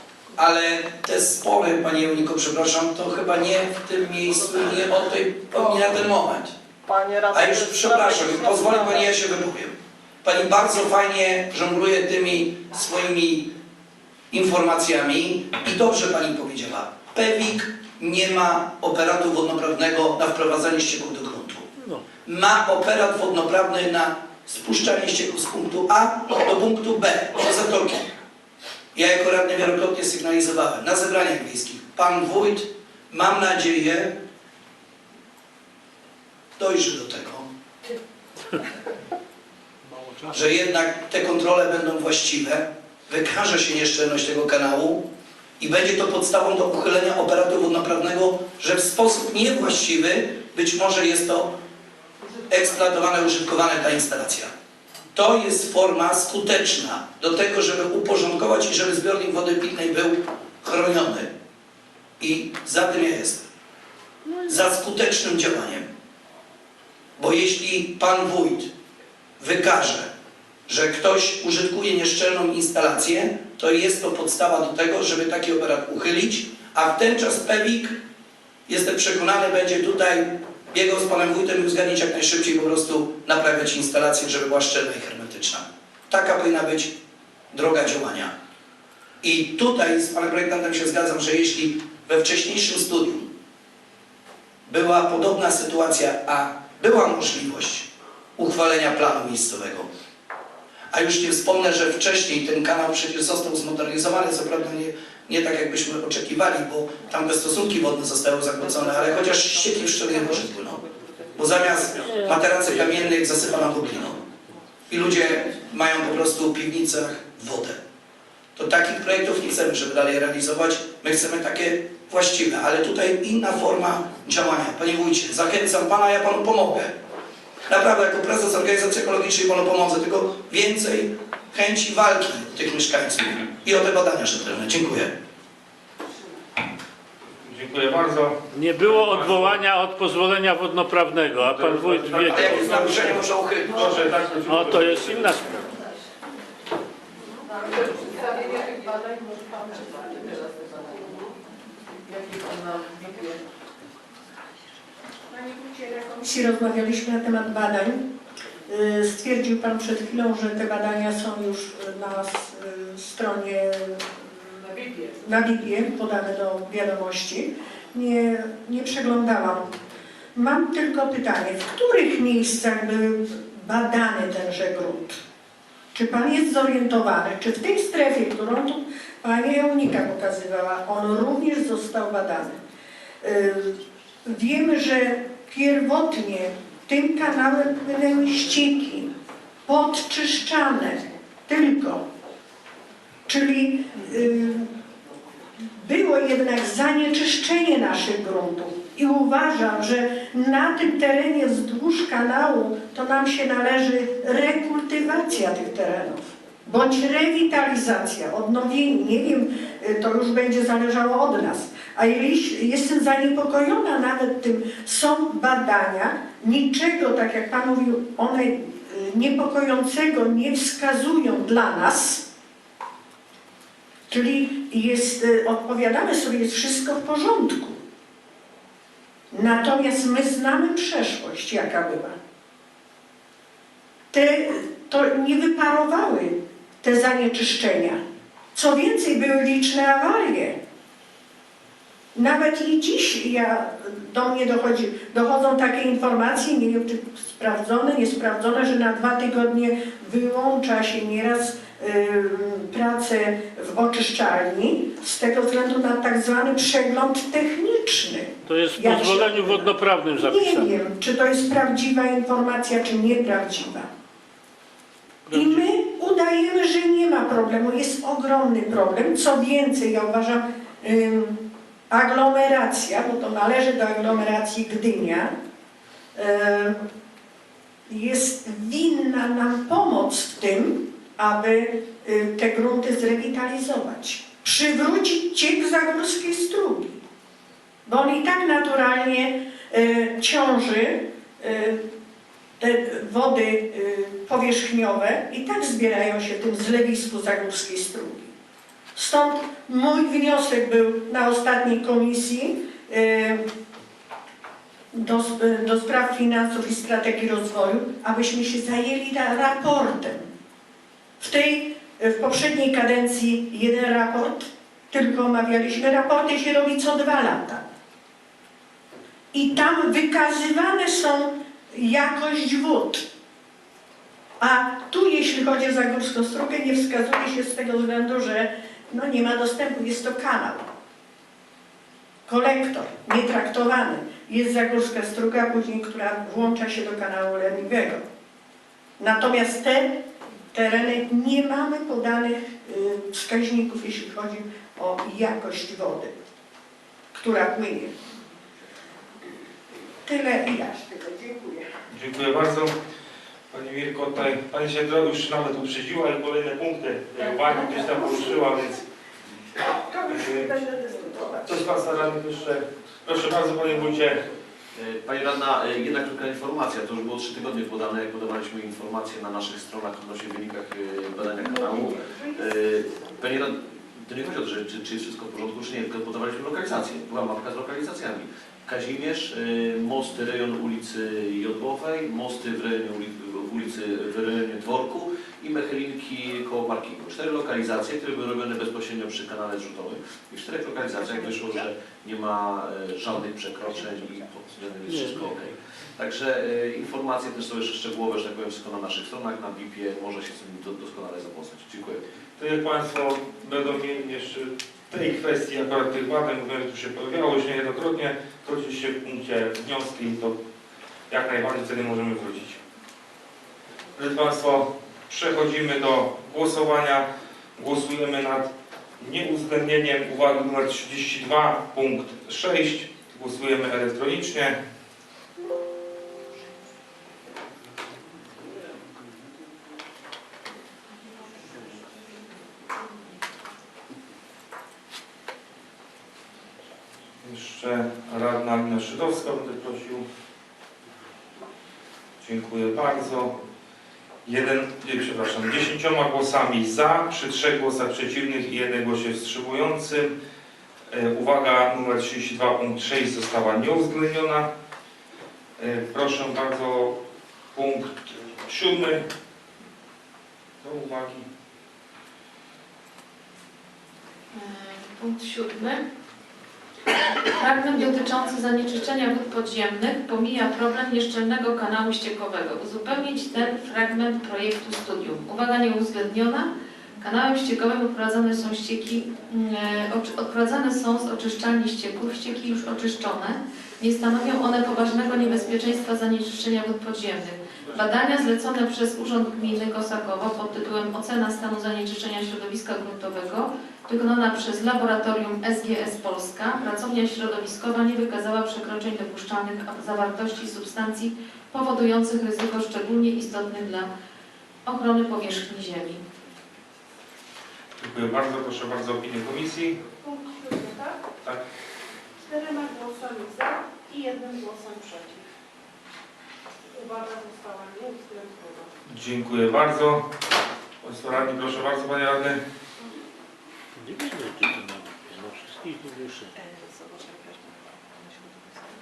Ale te spory, panie Uniko, przepraszam, to chyba nie w tym miejscu, nie o tej, nie na ten moment. Panie radny, A już przepraszam, sprawa. Pani, ja się wypowiem. Pani bardzo fajnie żongluje tymi swoimi informacjami i dobrze Pani powiedziała. PEWIK nie ma operatu wodnoprawnego na wprowadzanie ścieków do gruntu. No. Ma operat wodnoprawny na spuszczanie ścieków z punktu A do punktu B, do zatoki. Ja jako radny wielokrotnie sygnalizowałem na zebraniach wiejskich. Pan wójt, mam nadzieję, dojrzy do tego, że jednak te kontrole będą właściwe, wykaże się nieszczelność tego kanału i będzie to podstawą do uchylenia operatu wodnoprawnego, że w sposób niewłaściwy być może jest to eksploatowane, użytkowane ta instalacja. To jest forma skuteczna do tego, żeby uporządkować i żeby zbiornik wody pitnej był chroniony. I za tym ja jestem. Za skutecznym działaniem. Bo jeśli pan wójt wykaże, że ktoś użytkuje nieszczelną instalację, to jest to podstawa do tego, żeby taki operat uchylić, a w ten czas PEWIK, jestem przekonany, będzie tutaj biegał z panem wójtem i uzgadnić jak najszybciej po prostu naprawiać instalację, żeby była szczelna i hermetyczna. Taka powinna być droga działania. I tutaj z panem projektantem się zgadzam, że jeśli we wcześniejszym studium była podobna sytuacja, a była możliwość uchwalenia planu miejscowego. A już nie wspomnę, że wcześniej ten kanał przecież został zmodernizowany, co prawda nie, nie tak jakbyśmy oczekiwali, bo tam stosunki wodne zostały zakłócone, ale chociaż ścieki szczelnie może płyną. Bo zamiast materacy kamiennych zasypano gobliną. I ludzie mają po prostu w piwnicach wodę. To takich projektów nie chcemy, żeby dalej realizować. My chcemy takie właściwe, ale tutaj inna forma działania. Panie wójcie, zachęcam Pana, ja Panu pomogę. Naprawdę, jako prezes organizacji ekologicznej Panu pomogę, tylko więcej chęci walki tych mieszkańców i o te badania rzetelne. Dziękuję. Dziękuję bardzo. Nie było odwołania od pozwolenia wodnoprawnego, a pan wójt A jak wiedział. jest naruszenie, muszę uchylić. Proszę, tak, O, to jest inna sprawa. Przedstawienie tych badań może pan przedstawić teraz te badania. Jakie pan nam wywie? Panie Wójcie, na komisji rozmawialiśmy na temat badań. Y, Stwierdził Pan przed chwilą, że te badania są już na y, stronie, Na Biblię. podane do wiadomości. Nie, nie przeglądałam. Mam tylko pytanie, w których miejscach był badany tenże grunt? Czy Pan jest zorientowany, czy w tej strefie, którą tu Pani Eunika pokazywała, on również został badany? Wiemy, że pierwotnie tym kanałem płynęły ścieki podczyszczane tylko. Czyli było jednak zanieczyszczenie naszych gruntów. I uważam, że na tym terenie wzdłuż kanału to nam się należy rekultywacja tych terenów. Bądź rewitalizacja, odnowienie, nie wiem, y, to już będzie zależało od nas. A jestem zaniepokojona nawet tym, są badania, niczego, tak jak Pan mówił, one y, niepokojącego nie wskazują dla nas, czyli jest, y, odpowiadamy sobie, jest wszystko w porządku. Natomiast my znamy przeszłość, jaka była. Te, to nie wyparowały te zanieczyszczenia. Co więcej, były liczne awarie. Nawet i dziś ja, do mnie dochodzi, dochodzą takie informacje, nie wiem czy sprawdzone, niesprawdzone, że na dwa tygodnie wyłącza się nieraz pracę w oczyszczalni z tego względu na tak zwany przegląd techniczny. To jest w się- pozwoleniu wodnoprawnym Nie zapisane. wiem, czy to jest prawdziwa informacja, czy nieprawdziwa. I my udajemy, że nie ma problemu. Jest ogromny problem. Co więcej, ja uważam, ym, aglomeracja, bo to należy do aglomeracji Gdynia, jest winna nam pomoc w tym, aby te grunty zrewitalizować. Przywrócić ciek Zagórskiej Strugi. Bo on i tak naturalnie y, ciąży y, te wody y, powierzchniowe i tak zbierają się w tym zlewisku Zagórskiej Strugi. Stąd mój wniosek był na ostatniej komisji y, do, do spraw finansów i strategii rozwoju, abyśmy się zajęli ra- raportem. W tej, w poprzedniej kadencji jeden raport, tylko omawialiśmy, raporty się robi co dwa lata. I tam wykazywane są jakość wód. A tu, jeśli chodzi o Zagórską Strugę, nie wskazuje się z tego względu, że no, nie ma dostępu, jest to kanał. Kolektor, nietraktowany. Jest Zagórska Struga, później, która włącza się do kanału leniwego. Natomiast te tereny nie mamy podanych y, wskaźników, jeśli chodzi o jakość wody, która płynie. Tyle i ja. Dziękuję. Dziękuję bardzo. Pani Mirko, tutaj Pani się trochę już nawet uprzedziła i kolejne punkty e, uwagi gdzieś tam poruszyła, więc dyskutować. coś Pan radnych jeszcze. Proszę bardzo Panie Wójcie. E, Pani Radna, e, jednak krótka informacja. To już było trzy tygodnie podane, jak podawaliśmy informacje na naszych stronach odnośnie wynikach e, badania kanału. E, Pani Radna, to nie chodzi o to, że, czy, czy jest wszystko w porządku, czy nie, tylko podawaliśmy lokalizację. Była mapka z lokalizacjami. Kazimierz, e, mosty, rejon ulicy Jodłowej, mosty w rejonie ulicy, w rejonie Dworku i Mechelinki koło parkingu. Cztery lokalizacje, które były robione bezpośrednio przy kanale zrzutowym. I w czterech lokalizacjach wyszło, że nie ma e, żadnych przekroczeń i pod względem jest wszystko ok. Także e, informacje też są jeszcze szczegółowe, że tak powiem, wszystko na naszych stronach, na BIP-ie, może się z do, doskonale zapoznać. Dziękuję. To jak Państwo będą mieli jeszcze tej kwestii akurat tych badań, mówiłem, tu się pojawiało już niejednokrotnie, to oczywiście w punkcie wnioski, to jak najbardziej wtedy możemy wrócić. Drodzy Państwo, przechodzimy do głosowania. Głosujemy nad nieuwzględnieniem uwagi numer 32, punkt 6. Głosujemy elektronicznie. Dziękuję bardzo. Jeden, przepraszam, dziesięcioma głosami za, przy trzech głosach przeciwnych i jednym głosie wstrzymującym. E, Uwaga numer 32 punkt 6 została nieuwzględniona. E, Proszę bardzo, punkt siódmy. Do uwagi. E, Punkt siódmy. Fragment dotyczący zanieczyszczenia wód podziemnych pomija problem nieszczelnego kanału ściekowego. Uzupełnić ten fragment projektu studium. Uwaga nieuwzględniona. Kanałem ściekowym odprowadzane są ścieki, mm, e, odprowadzane są z oczyszczalni ścieków ścieki już oczyszczone. Nie stanowią one poważnego niebezpieczeństwa zanieczyszczenia wód podziemnych. Badania zlecone przez Urząd Gminy Kosakowo pod tytułem Ocena stanu zanieczyszczenia środowiska gruntowego wykonana przez laboratorium SGS Polska, pracownia środowiskowa nie wykazała przekroczeń dopuszczalnych zawartości substancji powodujących ryzyko szczególnie istotne dla ochrony powierzchni ziemi. Dziękuję bardzo. Proszę bardzo o opinię komisji. Punkt siódmy, tak? Tak. Czterema głosami za i jednym głosem przeciw. Uwaga została nieuwzględniona. Dziękuję bardzo. Państwo radni, proszę bardzo Panie Radny. Nie widać, gdzie to ma być. Na wszystkich wyższych.